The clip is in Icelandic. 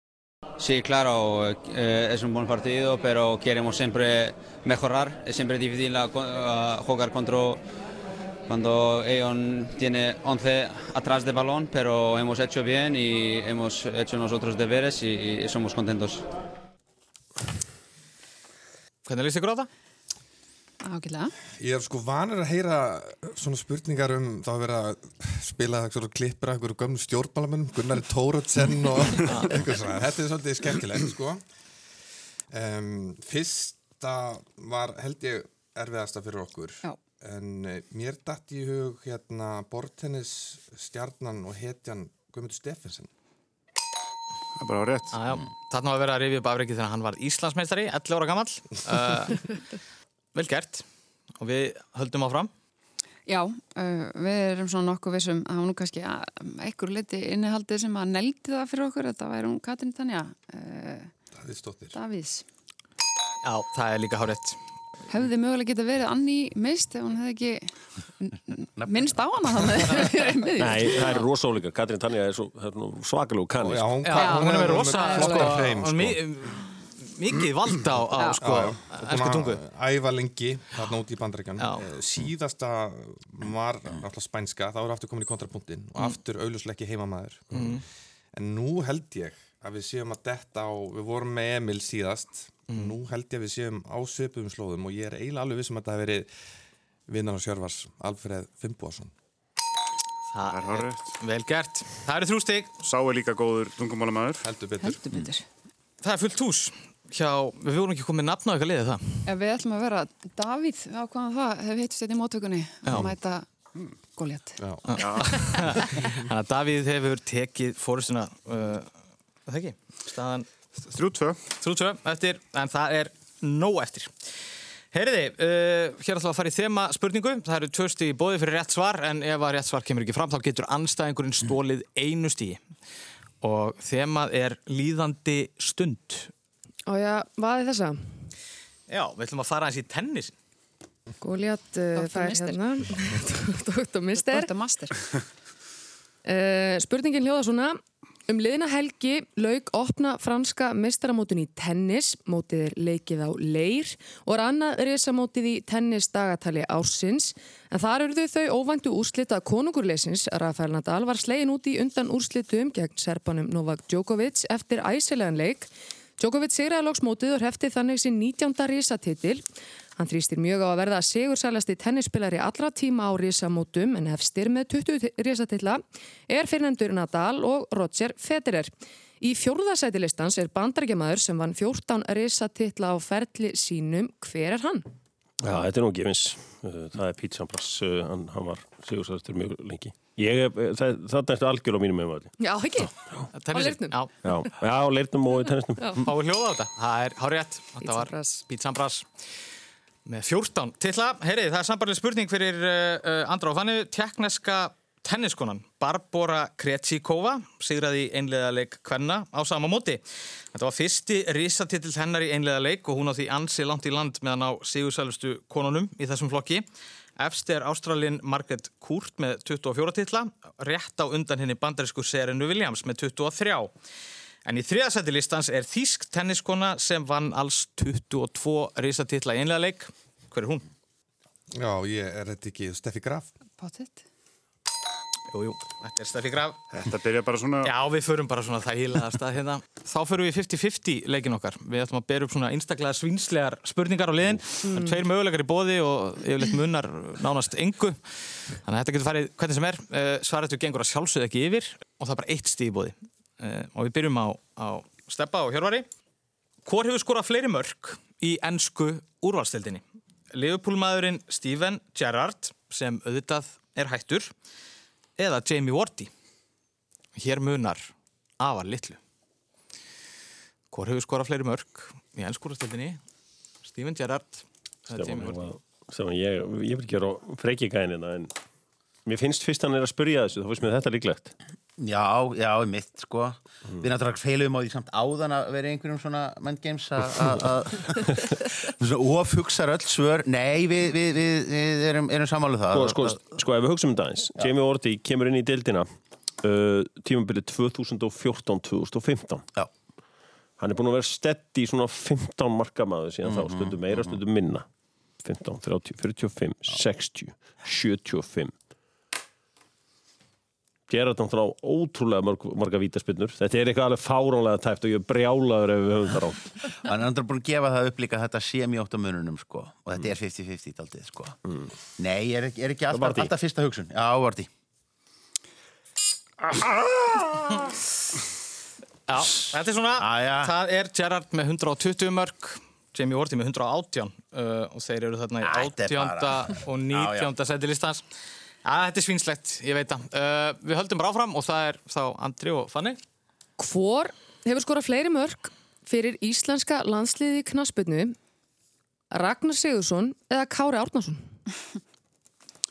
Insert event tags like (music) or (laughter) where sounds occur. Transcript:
Sí, claro, eh, es un buen partido, pero queremos siempre mejorar. Es siempre difícil a- a jugar contra cuando Eon tiene 11 atrás de balón, pero hemos hecho bien y hemos hecho nosotros deberes y, y somos contentos. Hvernig líst ykkur á það? Ágætlega. Ég er sko vanur að heyra svona spurningar um þá að vera að spila af einhverju gömnu stjórnmálamennum, Gunnari Tóratsen og (laughs) eitthvað svona. Þetta er svolítið skemmtilegt sko. Um, fyrsta var held ég erfiðasta fyrir okkur. Já. En uh, mér datt í hug hérna bortennis stjarnan og hetjan Guðmundur Steffensen. Það er bara rétt. Já, já. Þarna var verið að rifja upp afreikið þegar hann var Íslandsmeistari, 11 ára gammal. Uh, (laughs) vel gert. Og við höldum áfram. Já, uh, við erum svona nokkuð vissum að hún nú kannski að einhver liti innihaldið sem að neldi það fyrir okkur. Þetta væri hún Katrin Tanja. Uh, Davíðsdóttir. Davíðs. Já, það er líka hárétt. Hefði mögulega geta verið Anni mist ef hún hefði ekki minnst á hana þannig. (laughs) Nei, það er rosa ólíka. Katrín Tanja er svo, svakalú kanni. Já, hún, er með rosa, flottan sko, hreim, mi- mikið vald á, á sko, elsku tungu. Æfa lengi, þarna út í bandaríkan Síðasta var náttúrulega spænska, þá er aftur komin í kontrapunktin og Mm. aftur auðvuslega ekki heimamaður Mm. En nú held ég að við séum að detta á Við vorum með Emil síðast Mm. Nú held ég að við séum á svipum slóðum og ég er eiginlega alveg vissum að þetta hafi verið vinnan og sjörfars Alfreð Fimboðsson Það er hárétt. Vel gert. Það eru þrjú stig. Sá er líka góður tungumálamæður. Heldur betur. Heldur betur. Það er fullt hús. Hjá, við vorum ekki komið nafn á eitthvað liðið það. Ef við ætlum að vera Davíð ákvaðan það, hefur hittist þetta í móttökunni Já. að mæta góljat. Já. (laughs) Þannig að Davíð hefur tekið fórustuna, uh, það ekki, staðan 3-2 3-2 eftir, en það er nóg eftir. Heyriði, uh, hér ætlum við að fara í þema spurningu. Það eru tvö stíði bóði fyrir rétt svar, en ef að rétt svar kemur ekki fram, þá getur anstæðingurinn stólið einu stíði. Og þemað er líðandi stund. Og já, vaði þessa? Já, við ætlum að fara eins í tennisin. Góliat, uh, það er hérna. (laughs) Dr. Mister. Dr. Master. Uh, spurningin hljóða svona. Um liðina helgi lauk opna franska mestaramótin í tennis, mótið er leikið á leir og er annað risamótið í tennis dagatali ársins. En þar eruðu þau óvæntu úrslita konungurleysins. Rafael Nadal var slegin út í undan úrslitum gegn serbanum Novak Djokovic eftir æsilegan leik. Djokovic sigraði loks mótið og hefti þannig sinn 19. risatitil. Hann þrýstir mjög á að verða sigursælasti tennisspilari allra tíma á risamótum en hefstir með 20 risatilla er fyrirnendur Nadal og Roger Federer. Í fjórðasæti listans er bandarækjamaður sem vann 14 risatilla á ferli sínum. Hver er hann? Já, þetta er nú gefins. Uh, Það er Pete Sampras, uh, hann, hann var sigursæðastur mjög lengi. Ég, er- uh, það, það er algjör á mínum meðvæði. Já, ekki? Tennisin. leirnum? Já. Á leirnum og í tennisnum. Já. Fáið hljóða á þetta. Það er hárétt. Þetta var Pete Sampras með 14 titla. Heyri, það er sambarlega spurning fyrir uh, Andra og Fannu. Tjekkneska tenniskonan Barbora Kretsikova sigraði í einlegaðleik Kvenna á sama móti. Þetta var fyrsti risatitil hennar í einlegaðleik og hún á því ansi langt í land meðan á sigursælustu konunum í þessum flokki. Efst er Ástralin Margaret Court með 24 titla, rétt á undan henni bandarísku Serenu Williams með 23. En í þriðasæti listans er þýsk tenniskona sem vann alls 22 risatitla í einlega leik. Hver er hún? Já, ég er þetta ekki Steffi Graf Pottet. Jú, jú, þetta er Steffi Graf. Þetta byrja bara svona... Já, við förum bara svona þægilega að stað hérna. Þá förum við 50-50 leikin okkar. Við ætlum að bera upp svona einstaklega svínslegar spurningar á liðin. Það er tveir möguleikar í bóði og yfirleitt munnar nánast engu. Þannig að þetta getur farið hvernig sem er. Uh, Svarættu gengur að sjálfsögða ekki yfir og það er bara eitt stíð í bóði. Uh, og við byrjum á, á Steppa og Hjörvari. Hvor hefur skorað fleiri mörg í ennsku úrvalstildinni? Liverpool-maðurinn Steven Gerrard sem auðvitað er hættur eða Jamie Wardy. Hér munar afar litlu. Hvor hefur skorað fleiri mörg í ennsku úrvalstildinni? Steven Gerrard eða Jamie Wardy? Sem ég, ég vil gera freki gænina en mér finnst fyrst hann er að spyrja þessu, þá finnst mér þetta líklegt. Já, já, mitt, sko. Við náttúrulega feilum á því samt áðan að vera einhverjum svona mindgames að (laughs) ofhugsar öll svör. Nei, við, við, við, erum, erum sammálu það. Sko, sko, sko, ef við hugsaum þetta eins, Jamie Wardy kemur inn í deildina uh, tímabilið 2014-2015. Já. Hann er búin að vera stedd í svona 15 markamaður síðan þá, stundum meira, stundum minna. 15, 30, 45, 60, 75. Gerard náttúrulega á ótrúlega mörg, marga vítaspinnur. Þetta er eitthvað alveg fáránlega tæft og ég er brjálaður ef við höfum það rátt. (laughs) Hann er náttúrulega búin að gefa það upp líka að þetta sé mjög ótt á mununum, sko. Og þetta er 50-50 daldið, sko. Nei, er, er ekki alltaf, alltaf fyrsta hugsun. Já, Vardi. (laughs) Já, þetta er svona, Aja. það er Gerrard með 120 mörg, Jamie Wardy með 118 uh, og þeir eru þarna í Þetta er 18. bara- og Já, já. 19. seti Já, þetta er svínslegt, ég veit það. Uh, við höldum bara áfram og það er þá Andri og Fanny. Hvor hefur skorað fleiri mörg fyrir íslenska landsliði í knaspinu Ragnar Sigursson eða Kári Árnason?